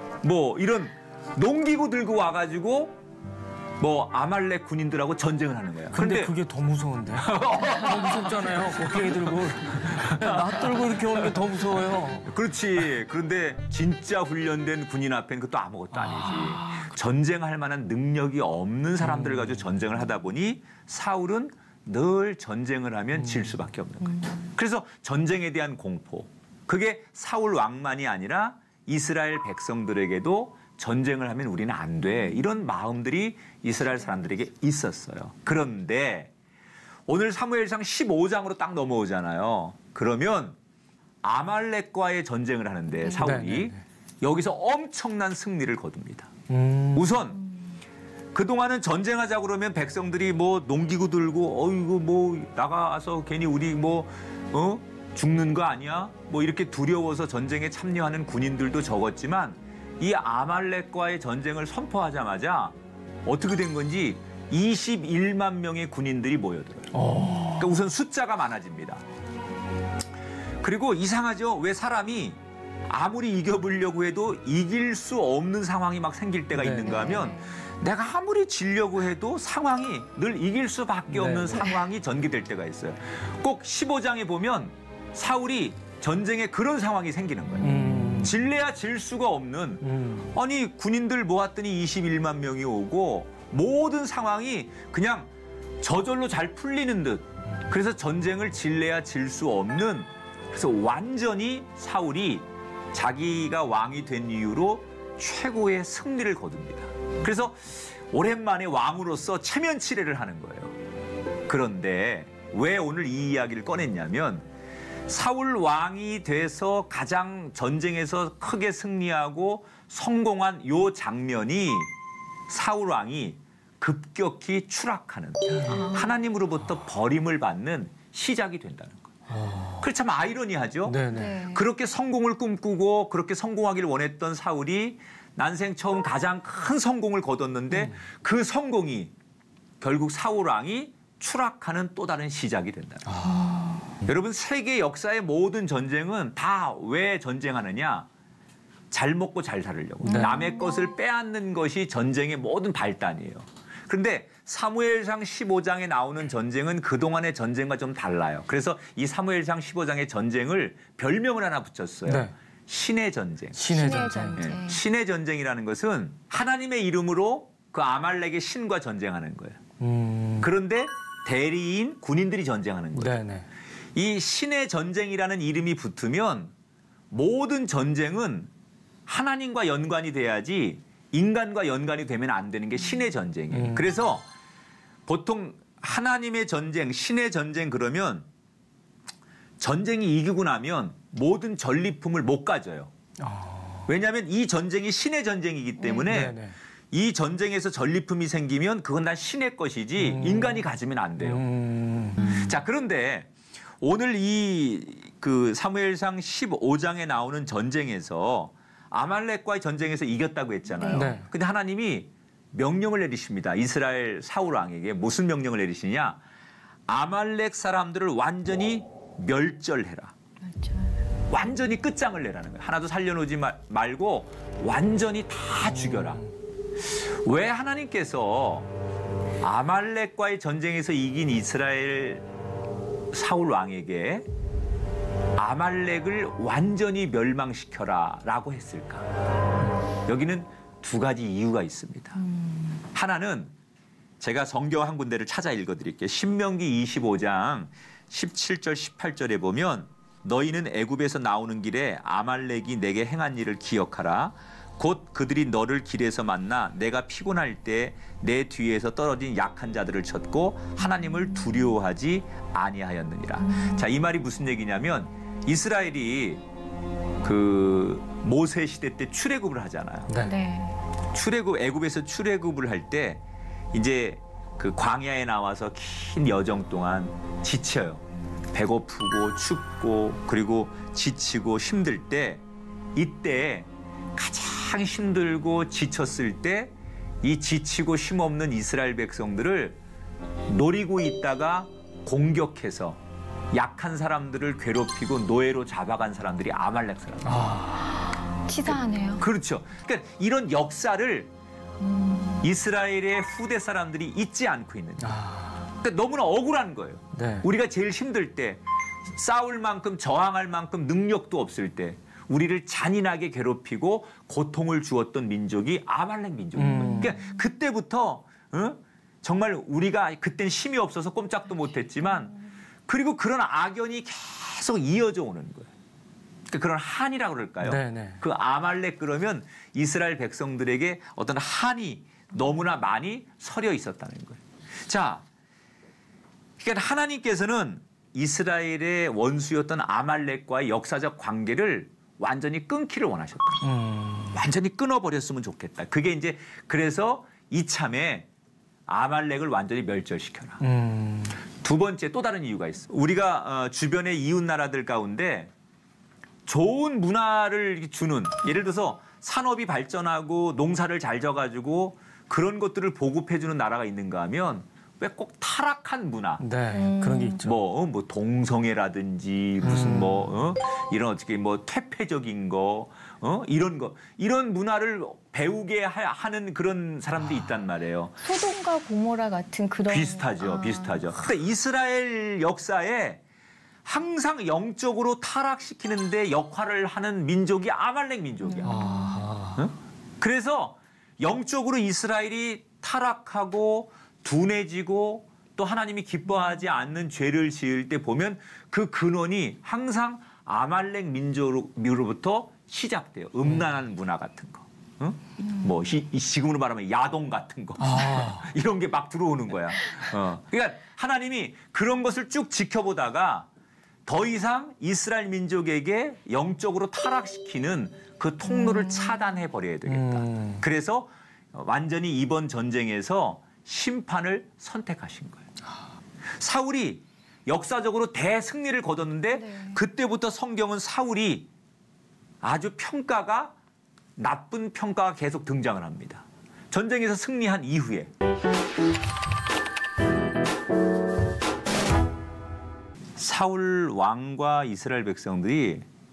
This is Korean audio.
뭐 이런 농기구 들고 와가지고 뭐 아말렉 군인들하고 전쟁을 하는 거야. 근데 그게 더 무서운데. 더 무섭잖아요. 곡괭이 들고. 나 들고 이렇게 오는 게 더 무서워요. 그렇지. 그런데 진짜 훈련된 군인 앞엔 그것도 아무것도 아니지. 전쟁할 만한 능력이 없는 사람들을 가지고 전쟁을 하다 보니 사울은 늘 전쟁을 하면 질 수밖에 없는 거예요. 그래서 전쟁에 대한 공포. 그게 사울 왕만이 아니라 이스라엘 백성들에게도 전쟁을 하면 우리는 안 돼. 이런 마음들이 이스라엘 사람들에게 있었어요. 그런데 오늘 사무엘상 15장으로 딱 넘어오잖아요. 그러면 아말렉과의 전쟁을 하는데 사울이 네, 네, 네. 여기서 엄청난 승리를 거둡니다. 음. 우선 그동안은 전쟁하자 그러면 백성들이 뭐 농기구 들고 어이구 뭐 나가서 괜히 우리 뭐 어? 죽는 거 아니야? 뭐 이렇게 두려워서 전쟁에 참여하는 군인들도 적었지만 이 아말렉과의 전쟁을 선포하자마자 어떻게 된 건지 21만 명의 군인들이 모여들어요. 그러니까 우선 숫자가 많아집니다. 그리고 이상하죠? 왜 사람이 아무리 이겨보려고 해도 이길 수 없는 상황이 막 생길 때가 네. 있는가 하면 내가 아무리 지려고 해도 상황이 늘 이길 수밖에 네. 없는 상황이 전개될 때가 있어요. 꼭 15장에 보면 사울이 전쟁에 그런 상황이 생기는 거예요. 음. 질래야 질 수가 없는 음. 아니 군인들 모았더니 21만 명이 오고 모든 상황이 그냥 저절로 잘 풀리는 듯 그래서 전쟁을 질래야 질 수 없는 그래서 완전히 사울이 자기가 왕이 된 이후로 최고의 승리를 거둡니다. 그래서 오랜만에 왕으로서 체면치레를 하는 거예요. 그런데 왜 오늘 이 이야기를 꺼냈냐면 사울 왕이 돼서 가장 전쟁에서 크게 승리하고 성공한 요 장면이 사울 왕이 급격히 추락하는 하나님으로부터 버림을 받는 시작이 된다는 거예요. 그렇참 아이러니하죠. 네네. 그렇게 성공을 꿈꾸고 그렇게 성공하기를 원했던 사울이 난생 처음 가장 큰 성공을 거뒀는데 그 성공이 결국 사울 왕이 추락하는 또 다른 시작이 된다. 여러분 세계 역사의 모든 전쟁은 다 왜 전쟁하느냐? 잘 먹고 잘 살으려고. 네. 남의 것을 빼앗는 것이 전쟁의 모든 발단이에요. 그런데 사무엘상 15장에 나오는 전쟁은 그동안의 전쟁과 좀 달라요. 그래서 이 사무엘상 15장의 전쟁을 별명을 하나 붙였어요. 네. 신의 전쟁. 신의 전쟁. 예, 신의 전쟁이라는 것은 하나님의 이름으로 그 아말렉의 신과 전쟁하는 거예요. 음. 그런데 대리인 군인들이 전쟁하는 거예요. 네네. 이 신의 전쟁이라는 이름이 붙으면 모든 전쟁은 하나님과 연관이 돼야지 인간과 연관이 되면 안 되는 게 신의 전쟁이에요. 음. 그래서 보통 하나님의 전쟁, 신의 전쟁 그러면 전쟁이 이기고 나면 모든 전리품을 못 가져요. 아. 왜냐하면 이 전쟁이 신의 전쟁이기 때문에 네네. 이 전쟁에서 전리품이 생기면 그건 다 신의 것이지 음. 인간이 가지면 안 돼요. 음. 자, 그런데 오늘 이 그 사무엘상 15장에 나오는 전쟁에서 아말렉과의 전쟁에서 이겼다고 했잖아요. 네. 근데 하나님이 명령을 내리십니다. 이스라엘 사울 왕에게 무슨 명령을 내리시냐? 아말렉 사람들을 완전히 멸절해라. 완전히 끝장을 내라는 거예요. 하나도 살려놓지 마- 말고 완전히 다 죽여라. 왜 하나님께서 아말렉과의 전쟁에서 이긴 이스라엘 사울 왕에게 아말렉을 완전히 멸망시켜라 라고 했을까? 여기는 두 가지 이유가 있습니다. 하나는 제가 성경 한 군데를 찾아 읽어 드릴게요. 신명기 25장 17절 18절에 보면 너희는 애굽에서 나오는 길에 아말렉이 내게 행한 일을 기억하라. 곧 그들이 너를 길에서 만나 내가 피곤할 때 내 뒤에서 떨어진 약한 자들을 쳤고 하나님을 두려워하지 아니하였느니라. 자, 이 말이 무슨 얘기냐면 이스라엘이 그 모세 시대 때 출애굽을 하잖아요. 네. 네. 출애굽 애굽에서 출애굽을 할 때 이제 그 광야에 나와서 긴 여정 동안 지쳐요. 배고프고 춥고 그리고 지치고 힘들 때 이때 가장 힘들고 지쳤을 때 이 지치고 힘없는 이스라엘 백성들을 노리고 있다가 공격해서 약한 사람들을 괴롭히고 노예로 잡아간 사람들이 아말렉 사람. 치사하네요. 그렇죠. 그러니까 이런 역사를 이스라엘의 후대 사람들이 잊지 않고 있는. 거예요. 아. 그러니까 너무나 억울한 거예요. 네. 우리가 제일 힘들 때 싸울 만큼 저항할 만큼 능력도 없을 때 우리를 잔인하게 괴롭히고 고통을 주었던 민족이 아말렉 민족인 거예요. 음. 그러니까 그때부터 어? 정말 우리가 그땐 힘이 없어서 꼼짝도 못했지만 그리고 그런 악연이 계속 이어져 오는 거예요. 그러니까 그런 한이라고 그럴까요? 네네. 그 아말렉 그러면 이스라엘 백성들에게 어떤 한이 너무나 많이 서려 있었다는 거예요. 자, 그러니까 하나님께서는 이스라엘의 원수였던 아말렉과의 역사적 관계를 완전히 끊기를 원하셨다. 음. 완전히 끊어버렸으면 좋겠다. 그게 이제 그래서 이참에 아말렉을 완전히 멸절시켜라. 음. 두 번째 또 다른 이유가 있어. 우리가 어, 주변의 이웃 나라들 가운데 좋은 문화를 주는 예를 들어서 산업이 발전하고 농사를 잘 져가지고 그런 것들을 보급해주는 나라가 있는가 하면 왜 꼭 타락한 문화 네. 그런 게 있죠. 뭐, 어, 뭐 동성애라든지 무슨 음. 뭐 어? 이런 어떻게 뭐 퇴폐적인 거 어? 이런 거 이런 문화를 배우게 하, 하는 그런 사람들이 있단 말이에요. 소돔과 고모라 같은 그런 비슷하죠, 아. 비슷하죠. 그러니까 이스라엘 역사에 항상 영적으로 타락시키는데 역할을 하는 민족이 아말렉 민족이야. 아. 그래서 영적으로 이스라엘이 타락하고 둔해지고 또 하나님이 기뻐하지 않는 죄를 지을 때 보면 그 근원이 항상 아말렉 민족으로부터 시작돼요. 음란한 문화 같은 거. 응? 뭐 시- 이 지금으로 말하면 야동 같은 거 아. 이런 게 막 들어오는 거야. 어. 그러니까 하나님이 그런 것을 쭉 지켜보다가 더 이상 이스라엘 민족에게 영적으로 타락시키는 그 통로를 차단해 버려야 되겠다. 음. 그래서 완전히 이번 전쟁에서 심판을 선택하신 거예요. 사울이 역사적으로 대승리를 거뒀는데 네. 그때부터 성경은 사울이 아주 평가가 나쁜 평가가 계속 등장을 합니다. 전쟁에서 승리한 이후에 사울 왕과 이스라엘 백성들이